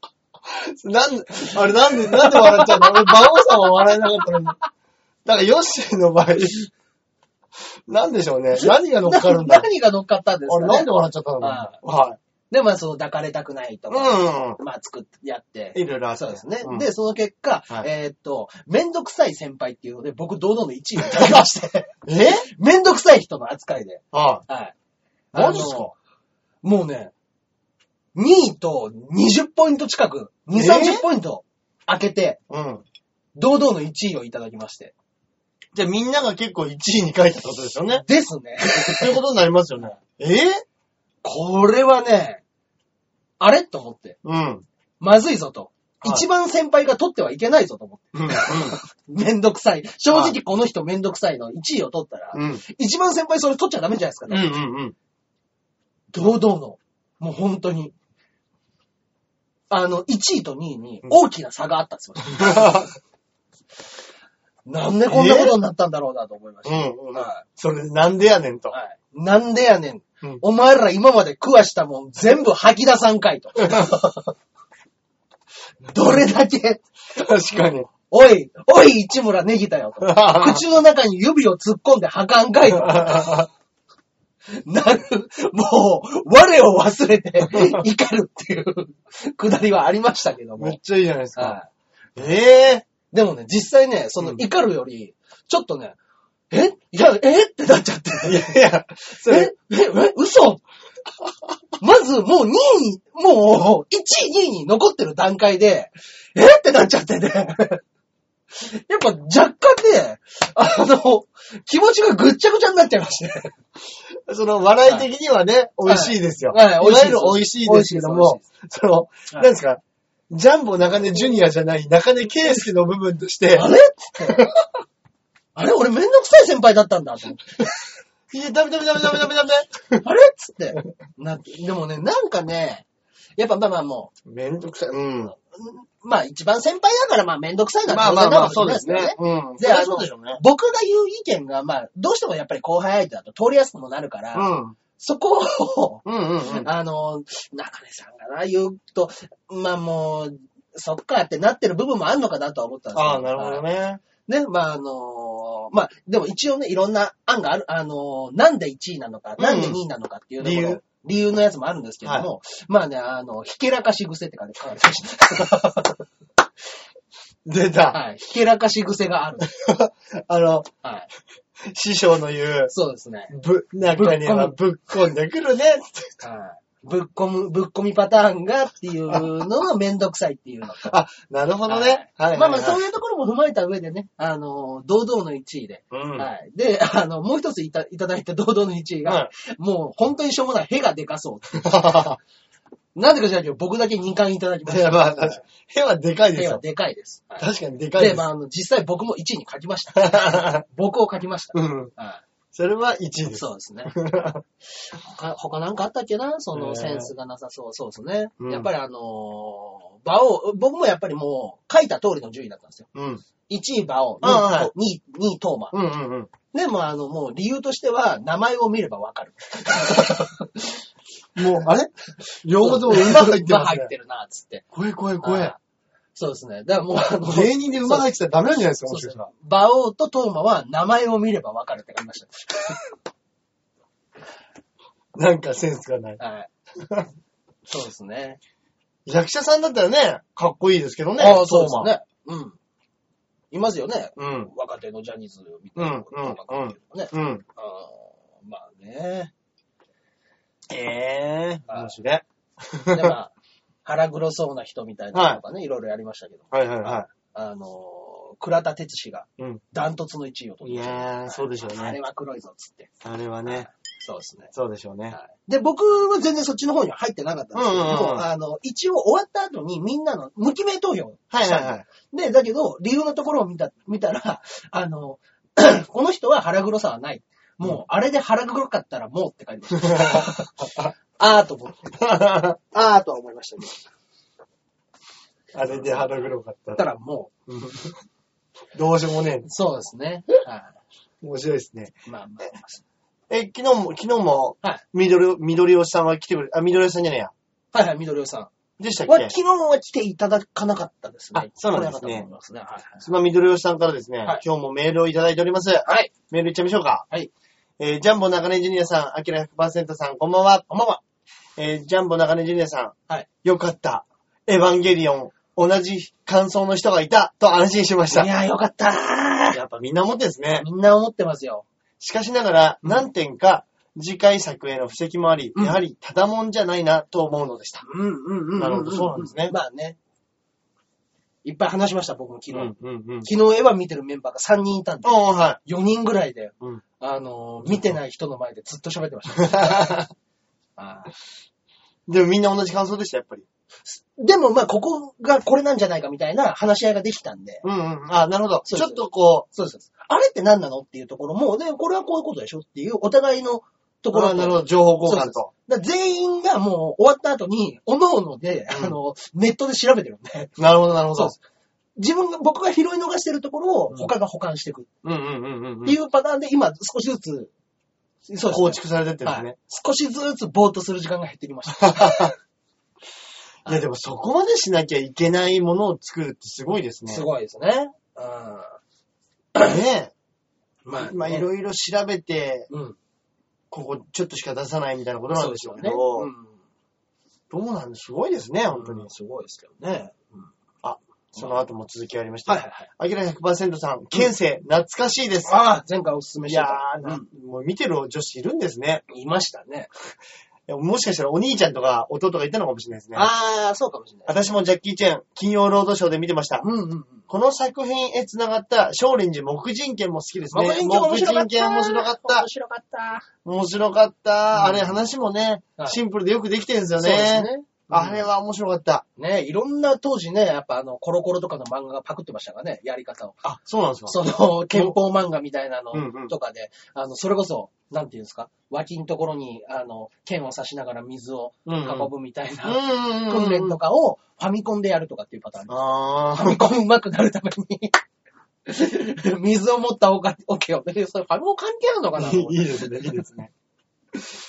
なんで、あれなんで、なんで笑っちゃうの俺、馬王さんは笑えなかったのに。だから、ヨッシーの場合、なんでしょう ね。何が乗っかるんだろう何が乗っかったんですあかれ、ね。なんで笑っちゃったのははで、まあ、その、抱かれたくないとい。か、うまあ、作って、やってん。。いろいろあったそうですね。うんで、その結果、はいえーっと、めんどくさい先輩っていうので、僕、堂々の1位に立ちま して、えめんどくさい人の扱いで。ははい。い。マジですかあのもうね、2位と20ポイント近く、2、30ポイント開けて、うん。堂々の1位をいただきまして。じゃあ、みんなが結構1位に書いたってことです よね。です ね。そういうことになりますよね。えこれはね、あれと思って、うん。まずいぞと。はい一番先輩が取ってはいけないぞと思って。うん。めんどくさい。正は直この人めんどくさいの1位を取ったら、うん。一番先輩それ取っちゃダメじゃないですか、 うん。うん。うん。堂々の。もう本当に。あの、1位と2位に大きな差があったんですよ。なんでこんなことになったんだろうなと思いました。うん。はそれ、なんでやねんいと。はいなんでやねん,、うんお前ら今まで食わしたもん全部吐き出さん かいと。どれだけ、確か に。おい、おい市村ネギだ よと。口の中に指を突っ込んで吐かんかいと。なる、もう、我を忘れて怒るっていうくだりはありましたけどめっも。ちゃいいじゃないですか。はええい。でもね、実際ね、そのうん怒るより、ちょっとね、えいや、えってなっちゃって。いやいや、そええれ、え嘘まず、もう2位に、もう、1位、2位に残ってる段階で、えってなっちゃってね。やっぱ若干ね、あの、気持ちがぐっちゃぐちゃになっちゃいまして。その、笑い的にはね、美はい味しいですよ。はいわゆる美美味し味しいいでですすけども、その、いなんですか、ジャンボ中根ジュニアじゃない中根圭介の部分として、あれ っつって。あれ俺めんどくさい先輩だったんだと思って。いや、ダメダメダメダメダメダメ。あれっつって。なでもね、なんかね、やっぱまあまあもめんどくさい。うん。う、まあ一番先輩だからまあめんどくさいなまあ当まあ然なまあ、わけじそゃうないでですすからねね。。うん。でそりゃそうでしょうね。僕が言う意見がまあどうしてもやっぱり後輩相手だと通りやすくもなるかうら、ん。そこを、うんうんうん。あの、中根さんがな、言うと、まあもう、そっかってなってる部分もあんのかなとは思ったんですけど。ああ、なるほどね。ね、まああのまあでも一応ね、いろんな案がある、あのなんで1位なのか、うんなんで2位なのかっていうところ、理由理由のやつもあるんですけども、まあね、あの、ひけらかし癖って書いてある。 出た。はい。ひけらかし癖がある。あの、はい。師匠の言う、そうですね。ぶ、中にはぶっこんでくるね。はい。ぶっこむ、ぶっこみパターンがっていうのがめんどくさいっていうのと。あ、 なるほどね。はい。まあまあ、そういいうところも踏まえた上でね、あの、堂々の1位で。う。うん。はい。で、あの、もう一ついたいただいた堂々の1位が、もう本当にしょうもない、へがでかそう。い。なんでか知らんけど、僕だけ2巻いただきま いした。や、まあ、確かに屁はでかいで絵すはよ。でかいです。はい確かにでかいでで、まあ、あの、実際僕も1位に書きました。す。僕を書きました。うん。はそれは1位い。です。そうですね。他、他なんかあったっけなそのセンスがなさそう。そうですねう。んやっぱりあのー、馬王、僕もやっぱりもう書いた通りの順位だったんですよ。うん。 1位馬王、2ああはい位、2位トーマ。うんうんうん。でもあの、もう理由としては、名前を見ればわかる。もう、あれ両方とも馬馬入ってます入ねって。るな、つって。怖い怖い怖いあ。そうですね。だからもうあの、芸人で馬入ってたらダメなんじゃないですか、そもうしでかしすたねら。。馬王とトーマは名前を見ればわかるって書きましなんかセンスがない。た。 はい。そうですね。役者さんだったらね、かっこいいですけどね。ああ、そうですね。うん。いますよね。そうまん。若手のジャニーズみたいな。うんうん音楽っていうのね。うん。あーまあね。ええはい面白い。でまあ、 腹黒そうな人みたいなのとかね、い、ろいろやりましたけど、はいはいはあのー倉田哲司がうんダントツの1位を取りました、いやーはいそうでしょうねあれは黒いぞ、つって。い。あれはね、そうですね。そうでしょうね。はいで、僕は全然そっちの方には入ってなかったんですけど、うんうんうんあの、一応終わった後にみんなの無記名投票はいはいははい。で、だけど、理由のところを見た、見たら、あの、 この人は腹黒さはない。もう、あれで腹黒かったらもうって書いてま した。あーと思って。あーとは思いましたけど。あれで腹黒かっただったら。らもうんどうしようもねう、そうですね。はえ。面白いですね。い。まあまあまえ、昨日も、昨日も、はい緑、緑吉さんは来てくれ、あ、緑吉さんじゃねえや。あ。はいはい、緑尾さん。でしたっはけ昨日は来ていただかなかったですね。あそうなんです来れかったねと思いますね。はいはいその緑吉さんからですね、はい今日もメールをいただいております。はい。メールいっちゃいましょうか。はい。えージャンボ中根ジュニアさん、アキラ100%さん、こんばんは。こんばんは。えージャンボ中根ジュニアさん、はい。よかった。エヴァンゲリオン、同じ感想の人がいた、と安心しました。いやーよかったーやっぱ みんな持ってですね。みんな思ってますよ。しかしながら、何点か次回作への布石もあり、うんやはりただもんじゃないなと思うのでした。うんうんうんうんうん。なるほどそうなんですねまあね。いっぱい話しました、僕も昨日。うん、うん。昨日エヴァ見てるメンバーが3人いたんで、おー、は4人ぐらいで、うんあのー、見てない人の前でずっと喋ってました。 あーい。でもみんな同じ感想でした、やっぱり。でもまあ、ここがこれなんじゃないかみたいな話し合いができたんで、うんうん。あ、なるほど。そちうでょすっとこそうです。あれって何なのっていうところも、で、これはこういうことでしょっていう、お互いのとう、ころあとなるほど、情報交換と。だから全員がもう終わった後に、おのおので、うんあの、ネットで調べてるんで、なるほど、なるほそうどで。す自分が、僕が拾い逃してるところうをん他が保管していくっうんうんうんうんうんて。いうパターンで、今少しずつ、そうですね構築されてってるんではすいね。、少しずつぼーっとする時間が減ってきました。い、や、でもそこまでしなきゃいけないものを作るってすごいですね。 すごいですね。うん。ねまあ、え。まあ、いいろいろ調べて、ろ。うん。ここちょっとしか出さないみたいなことなそうんででししょょううね。けど、うんどうなんでしょうすごいですね、本当に。うんすごいですけどね。その後も続きありました。はいはいはい。あきら100%さん、県政、懐かしいです。ああ、前回おすすめいしてやた。ー、なもう見てる女子いるんですね。うんいましたね。いやもしかしたらお兄ちゃんとか弟がいたのかもしれないですね。ああ、そうかもしれない。私もジャッキー・チェーン、金曜ロードショーで見てました。うんうんうん。この作品へ繋がった、少林寺木人剣も好きですね。木人剣面白かった。木人剣面白かった面。白かった。面白かった。うんあれ話もね、はいシンプルでよくできてるんですよそうですね。ね。あれは面白かった。ね、いろんな当時ね、やっぱあの、コロコロとかの漫画がパクってましたからね、やり方を。あ、そうなんですかそ の、憲法漫画みたいなうんうのんとかで、あの、それこそ、なんていうんですか、脇のところに、あの、剣を刺しながら水をうんうん。運ぶみたいなうんうんうん。訓練とかをファミコンでやるとかっていうパターン。あファーミコン上手くなるために、 水を持ったおか、おけをね、それファミコン関係あるのかなと思って いいですね、いいですね。